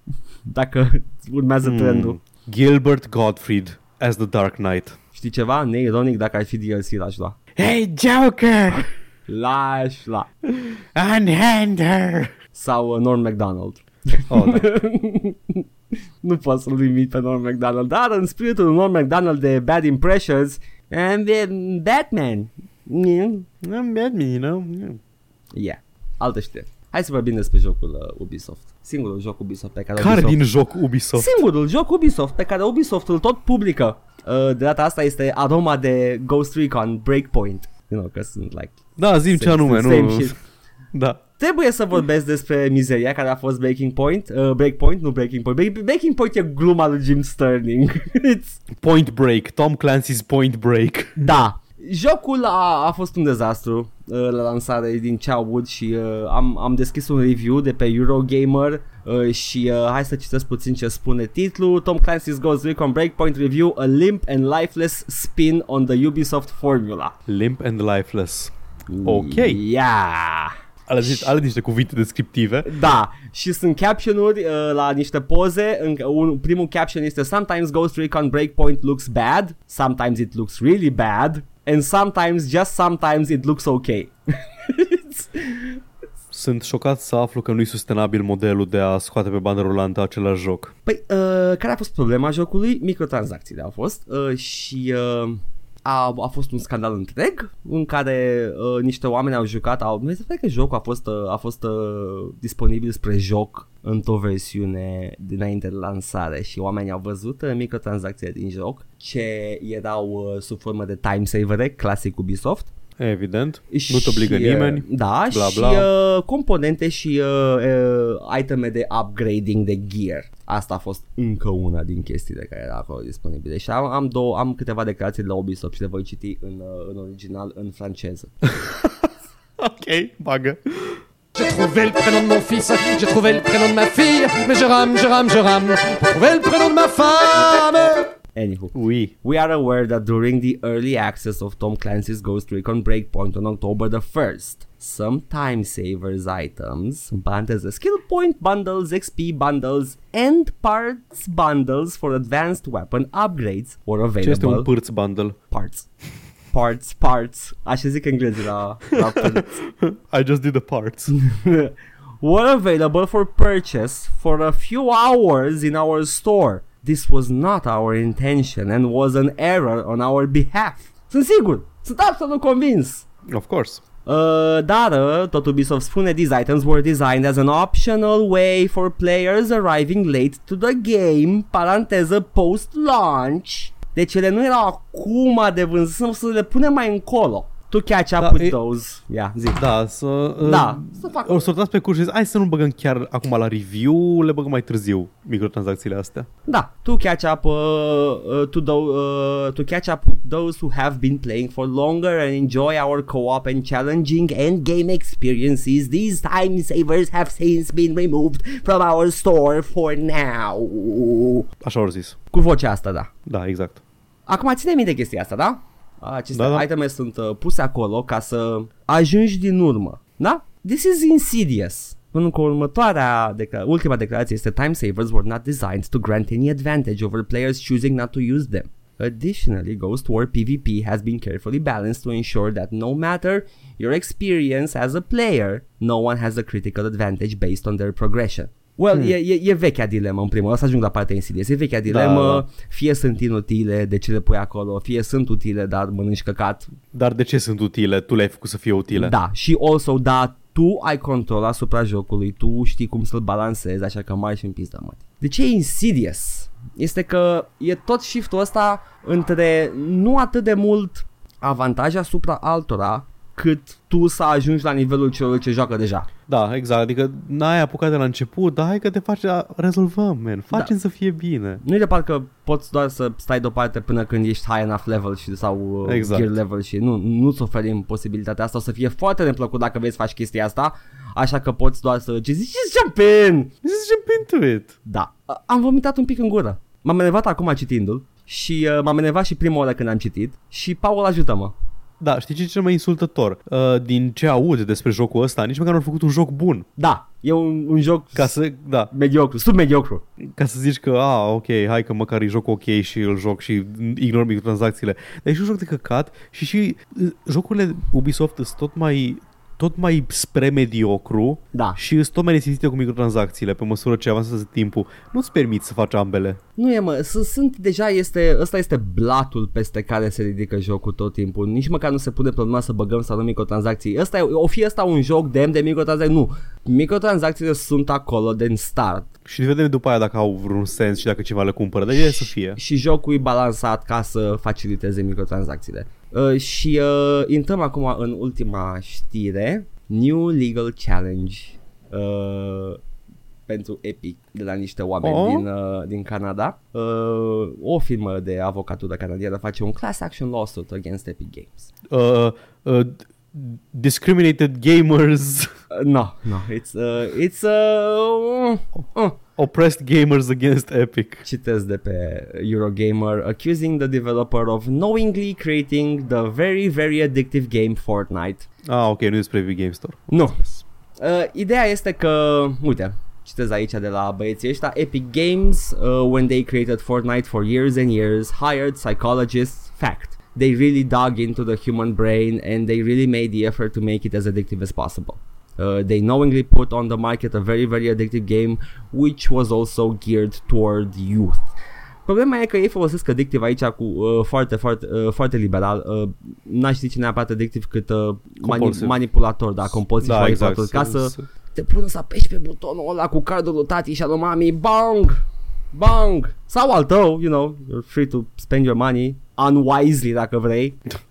Dacă urmează mm. trendul. Mm. Gilbert Gottfried as the Dark Knight. Știi ceva? Neironic dacă ar fi DLC l-aș lua. Hey Joker, L-aș lua. unhand her. Sau uh, Norm MacDonald. Oh, da. nu pot să-l imit pe Norm MacDonald, dar în spiritul lui Norm MacDonald de Bad Impressions, and uh, Batman. Mm. I'm Batman, you know. Yeah. Altă știre. Hai să vorbim despre jocul uh, Ubisoft. Singurul joc Ubisoft pe care Care Ubisoft... din joc Ubisoft? Singurul joc Ubisoft pe care Ubisoft îl tot publică. Uh, de data asta este aroma de Ghost Recon Breakpoint. You know, că sunt like... Da, zim ce same- anume, same nu. shit. Da. Trebuie să vorbesc despre mizeria care a fost Breaking Point. Uh, Breakpoint, nu Breaking Point. Bre- Breaking Point e gluma lui Jim Sterling. It's... Point Break, Tom Clancy's Point Break. Da. Jocul a, a fost un dezastru uh, la lansare din ce aud și uh, am, am deschis un review de pe Eurogamer uh, și uh, hai să citesc puțin ce spune titlul Tom Clancy's Ghost Recon Breakpoint Review A Limp and Lifeless Spin on the Ubisoft Formula Limp and Lifeless. Ok. Yeah Ale, zis, ale niște cuvinte descriptive. Da, și sunt caption-uri uh, la niște poze, în, un, primul caption este Sometimes Ghost Recon Breakpoint looks bad, sometimes it looks really bad And sometimes, just sometimes, it looks okay. Sunt șocat să aflu că nu-i sustenabil modelul de a scoate pe bandă rulantă același joc. Păi, uh, care a fost problema jocului? Microtransacțiile au fost uh, și uh, a, a fost un scandal întreg în care uh, niște oameni au jucat, au, mi se pare că jocul a fost, uh, a fost uh, disponibil spre joc într-o versiune dinainte de lansare și oamenii au văzut uh, microtransacțiile din joc ce erau uh, sub formă de time savere, clasic Ubisoft Evident, nu-te obligă și, nimeni. uh, Da, bla, și bla. Uh, componente și uh, uh, iteme de upgrading de gear. Asta a fost încă una din chestiile care era acolo disponibile. Și am, am, două, am câteva declarații de la Ubisoft și le voi citi în, uh, în original în franceză. Ok, bagă. J'ai trouvé le prénom de mon fils, j'ai trouvé le prénom de ma fille, mais je rame, je rame, je rame pour trouver le prénom de ma femme. Anywho. Ui. We are aware that during the early access of Tom Clancy's Ghost Recon Breakpoint on October the 1st, some time savers items, în paranteză, skill point bundles, XP bundles, and parts bundles for advanced weapon upgrades were Ce este un available. pârț bundle? parts. Parts, parts. Așa zic englezii la, la parts. I just did the parts. were available for purchase for a few hours in our store. This was not our intention and was an error on our behalf. Sunt sigur, sunt absolut convins. of course. Uh, dar, uh, tot Ubisoft spune, these items were designed as an optional way for players arriving late to the game, paranteză post-launch. Deci ele nu erau acum de vânzare, să le punem mai încolo. To catch up Da, with e- those. Ia, zi. Da, să... Da, să fac- O sortați pe curs și zic, hai să nu băgăm chiar acum la review, le băgăm mai târziu microtransacțiile astea. Da, to catch up uh, uh, to, tho- uh, to catch up with those who have been playing for longer and enjoy our co-op and challenging end game experiences. These time savers have since been removed from our store for now. Așa au zis. Cu vocea asta, da. Da, exact. Acum ține minte chestia asta, da? Aceste Da, da, da. da. iteme sunt uh, puse acolo ca să ajungi din urmă, da? This is insidious. Pentru că următoarea, decla- ultima declarație este Time savers were not designed to grant any advantage over players choosing not to use them. Additionally, Ghost War PvP has been carefully balanced to ensure that no matter your experience as a player, no one has a critical advantage based on their progression. Well, hmm. e, e, e vechea dilemă în primul rând, o să ajung la partea insidious, e vechea dilemă, da, da, da. da fie sunt inutile, de ce le pui acolo, fie sunt utile, dar mănânci căcat. Dar de ce sunt utile? Tu le-ai făcut să fie utile. Da, și also, da, tu ai control asupra jocului, tu știi cum să-l balancezi, așa că mai și în pizda, mă. De ce e insidious? Este că e tot shift-ul ăsta între nu atât de mult avantaj asupra altora, cât tu să ajungi la nivelul celor ce joacă deja. Da, exact. Adică n-ai apucat de la început, dar hai că te faci, a- rezolvăm, man. Da. Facem să fie bine. Nu e de parcă poți doar să stai deoparte până când ești high enough level și, sau uh, Exact. gear level și nu, nu-ți oferim posibilitatea asta. O să fie foarte neplăcut dacă vezi să faci chestia asta, așa că poți doar să ce zici, jump in! Just jump into it. Da. A- Am vomitat un pic în gură. M-am enervat acum citindu-l și uh, m-am enervat și prima oară când am citit și Paul ajută-mă. Da, știi ce e cel mai insultător? Uh, din ce aud despre jocul ăsta, nici măcar nu au făcut un joc bun. Da, e un, un joc Ca să, da, mediocru, submediocru. ca să zici că, a, ok, hai că măcar e joc ok și îl joc și ignor microtransacțiile. Dar e și un joc de căcat și și uh, jocurile Ubisoft sunt tot mai tot mai spre mediocru Da. și sunt tot mai nesimțite cu microtransacțiile pe măsură ce avansează timpul. Nu-ți permiți să faci ambele. Nu e mă, sunt, sunt deja este, ăsta este blatul peste care se ridică jocul tot timpul. Nici măcar nu se pune problema să băgăm sau nu microtransacții. Ăsta e, o fi ăsta un joc demn de microtransacții? Nu. Microtransacțiile sunt acolo din start. Și vedem după aia dacă au vreun sens și dacă ceva le cumpără. Dar e să fie. Și jocul e balansat ca să faciliteze microtransacțiile. Uh, și uh, intrăm acum în ultima știre. New legal challenge uh, pentru Epic de la niște oameni Oh. oh. din, uh, din Canada. Uh, o firmă de avocatură canadiană face un class action lawsuit against Epic Games. Uh, uh, discriminated gamers, Uh, no, no, it's, uh, it's uh, uh, oppressed gamers against Epic. Citesc de pe Eurogamer accusing the developer of knowingly creating the very, very addictive game Fortnite. Ah, ok, nu e despre Epic Game Store. Nu. Uh, ideea este că, uite, citez aici de la băieții ăștia, Epic Games, uh, when they created Fortnite for years and years, hired psychologists, fact. they really dug into the human brain and they really made the effort to make it as addictive as possible. Uh, they knowingly put on the market a very, very addictive game which was also geared toward youth. Problema e că ei folosesc addictiv aici cu uh, foarte, foarte, uh, foarte liberal. Uh, n-aș zice neapărat addictiv cât uh, mani- Compulsiv. manipulator, da, compulsiv da, manipulator, exact. ca să te pun să apeși pe butonul ăla cu cardul lui tati și al lui mami, bang, bang, sau al tău, you know, you're free to spend your money unwisely dacă vrei.